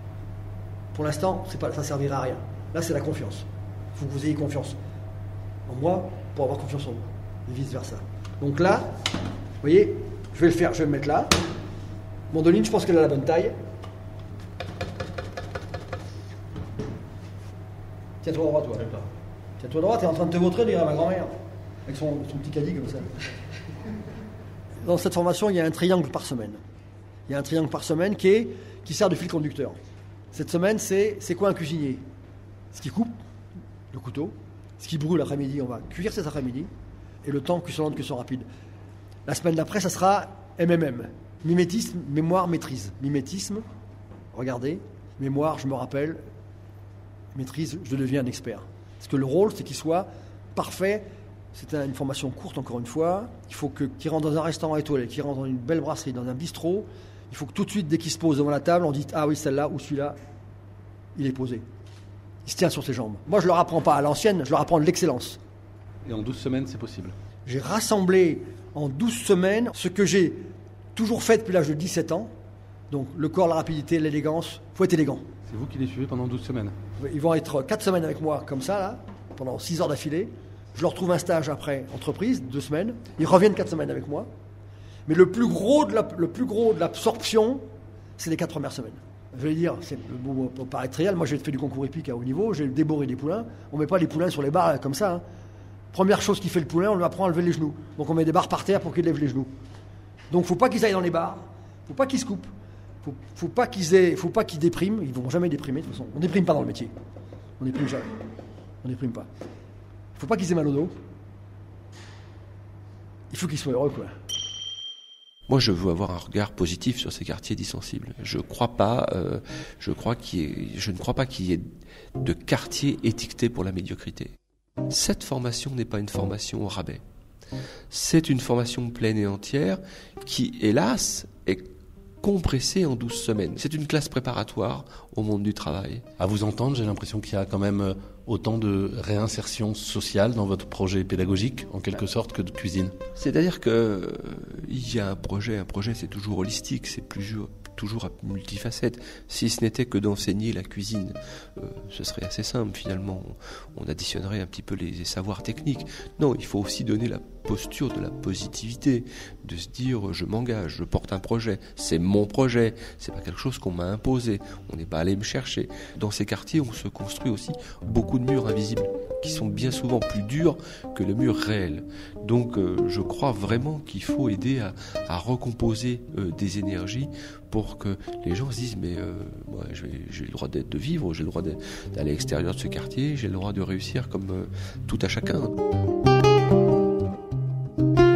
pour l'instant, pas, ça ne servira à rien. Là, c'est la confiance. Il faut que vous ayez confiance en moi pour avoir confiance en vous, et vice-versa. Donc là, vous voyez, je vais le faire, je vais le mettre là. Mandoline, je pense qu'elle a la bonne taille. Tiens-toi droit, toi. Tiens-toi droit, t'es en train de te vautrer, dire à ma grand-mère. Avec son, son petit caddie comme ça. Dans cette formation, il y a un triangle par semaine. Il y a un triangle par semaine qui, est, qui sert de fil conducteur. Cette semaine, c'est c'est quoi un cuisinier? Ce qui coupe, le couteau. Ce qui brûle l'après-midi, on va cuire cet après-midi. Et le temps cuisson lente, cuisson rapide. La semaine d'après, ça sera MMM. Mimétisme, mémoire, maîtrise. Mimétisme, regardez. Mémoire, je me rappelle. Maîtrise, je deviens un expert. Parce que le rôle, c'est qu'il soit parfait. C'est une formation courte, encore une fois. Il faut que qu'il rentre dans un restaurant étoilé, qu'il rentre dans une belle brasserie, dans un bistrot. Il faut que tout de suite, dès qu'il se pose devant la table, on dit Ah oui, celle-là ou celui-là, il est posé. Il se tient sur ses jambes. Moi, je ne leur apprends pas à l'ancienne, je leur apprends de l'excellence. Et en 12 semaines, c'est possible? J'ai rassemblé en 12 semaines ce que j'ai toujours fait depuis l'âge de 17 ans. Donc le corps, la rapidité, l'élégance. Il faut être élégant. C'est vous qui les suivez pendant 12 semaines. Ils vont être 4 semaines avec moi comme ça, là, pendant 6 heures d'affilée. Je leur trouve un stage après entreprise, 2 semaines. Ils reviennent 4 semaines avec moi. Mais le plus gros de l'absorption, c'est les 4 premières semaines. Je vais dire, c'est bon, pour paraître réel, moi j'ai fait du concours épique à haut niveau, j'ai déboré des poulains. On ne met pas les poulains sur les barres comme ça. hein. Première chose qui fait le poulain, on lui apprend à lever les genoux. Donc on met des barres par terre pour qu'il lève les genoux. Donc faut pas qu'ils aillent dans les barres, faut pas qu'ils se coupent, faut, faut pas qu'ils aient, faut pas qu'ils dépriment. Ils vont jamais déprimer de toute façon. On déprime pas dans le métier. On déprime jamais. On déprime pas. Faut pas qu'ils aient mal au dos. Il faut qu'ils soient heureux quoi. Moi, je veux avoir un regard positif sur ces quartiers dissensibles. Je crois pas, euh, je crois qu'il je ne crois pas qu'il y ait de quartier étiqueté pour la médiocrité. Cette formation n'est pas une formation au rabais. C'est une formation pleine et entière qui, hélas, est compressée en 12 semaines. C'est une classe préparatoire au monde du travail. À vous entendre, j'ai l'impression qu'il y a quand même euh, autant de réinsertion sociale dans votre projet pédagogique, en quelque sorte, que de cuisine. C'est-à-dire que euh, il y a un projet, un projet c'est toujours holistique, c'est toujours toujours à multifacette. Si ce n'était que d'enseigner la cuisine, euh, ce serait assez simple finalement. On additionnerait un petit peu les savoirs techniques. Non, il faut aussi donner la posture de la positivité, de se dire je m'engage, je porte un projet, c'est mon projet, c'est pas quelque chose qu'on m'a imposé, on n'est pas allé me chercher. Dans ces quartiers, on se construit aussi beaucoup de murs invisibles qui sont bien souvent plus durs que le mur réel. Donc euh, je crois vraiment qu'il faut aider à, recomposer euh, des énergies pour que les gens se disent mais euh, moi j'ai le droit de vivre, j'ai le droit d'aller à l'extérieur de ce quartier, j'ai le droit de réussir comme tout à chacun.